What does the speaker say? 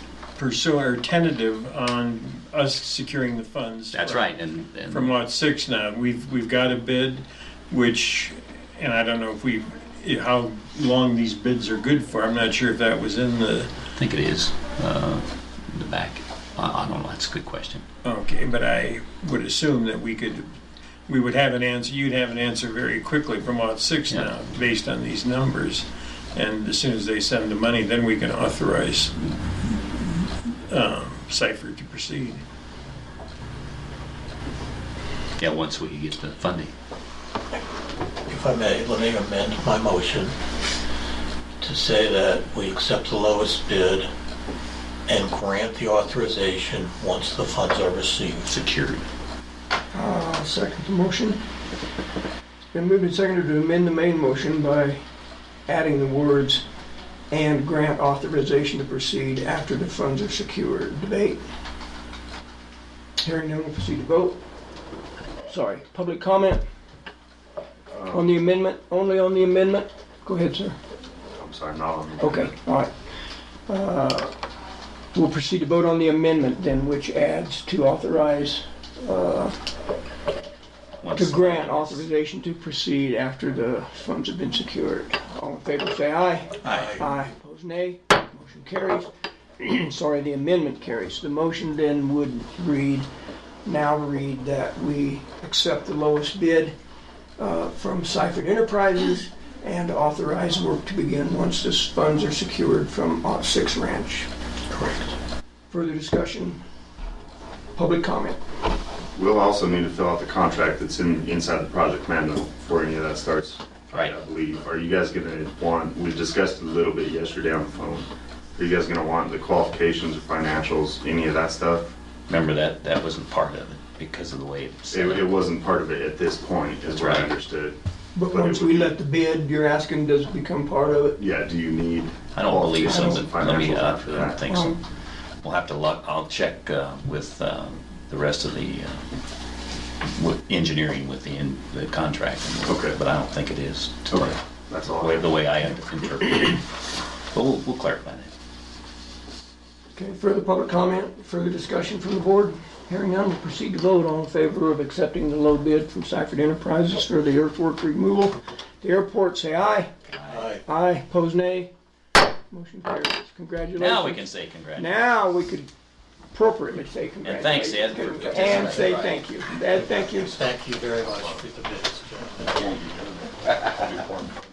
pursuant or tentative on us securing the funds. That's from- right, and, and From lot six now. We've, we've got a bid, which, and I don't know if we, how long these bids are good for. I'm not sure if that was in the, I think it is uh, in the back. I, I don't know. That's a good question. okay, but I would assume that we could, we would have an answer, you'd have an answer very quickly from lot six Yeah. now, based on these numbers. And as soon as they send the money, then we can authorize um, Cipher to proceed. Yeah, once we get the funding. If I may, let me amend my motion to say that we accept the lowest bid and grant the authorization once the funds are received. Secured. I'll second the motion. It's been moved and seconded to amend the main motion by adding the words "and grant authorization to proceed after the funds are secured." Debate. Hearing none, we'll proceed to vote. Sorry, public comment on the amendment, only on the amendment? Go ahead, sir. I'm sorry, not on the. Okay, all right. Uh, We'll proceed to vote on the amendment then, which adds to authorize uh, Once To grant authorization to proceed after the funds have been secured. All in favor, say aye. Aye. Aye. Opposed, nay. Motion carries. Sorry, the amendment carries. The motion then would read, now read that we accept the lowest bid uh, from Seifert Enterprises and authorize work to begin once the funds are secured from uh, Six Ranch. Correct. Further discussion? Public comment? We'll also need to fill out the contract that's in, inside the project manual before any of that starts. Right. I believe, are you guys gonna want, we discussed a little bit yesterday on the phone. Are you guys gonna want the qualifications or financials, any of that stuff? Remember that that wasn't part of it because of the way it was It, set it up. wasn't part of it at this point, is That's what I right. understood. But But it once would we be- let the bid, you're asking, does it become part of it? Yeah, do you need? I don't believe so, qualifications and but let me, financials uh, after I that? don't think so. We'll have to look, I'll check uh, with uh, the rest of the, uh, with engineering with the, in- the contract. and we'll- Okay. But I don't think it is today, Okay, that's the all. I way, have. the way I interpret it. But we'll, we'll clarify that. Okay, further public comment, further discussion from the board? Hearing none, we'll proceed to vote. All in favor of accepting the low bid from Seifert Enterprises for the earthwork removal at the airport, say aye. Aye. Aye, pose nay. Motion carries. Congratulations. Now we can say congratulations. Now we could appropriately say And thanks, congratulations. Ed, for And say thank you. Ed, thank you. Thank you very much for the bids, gentlemen.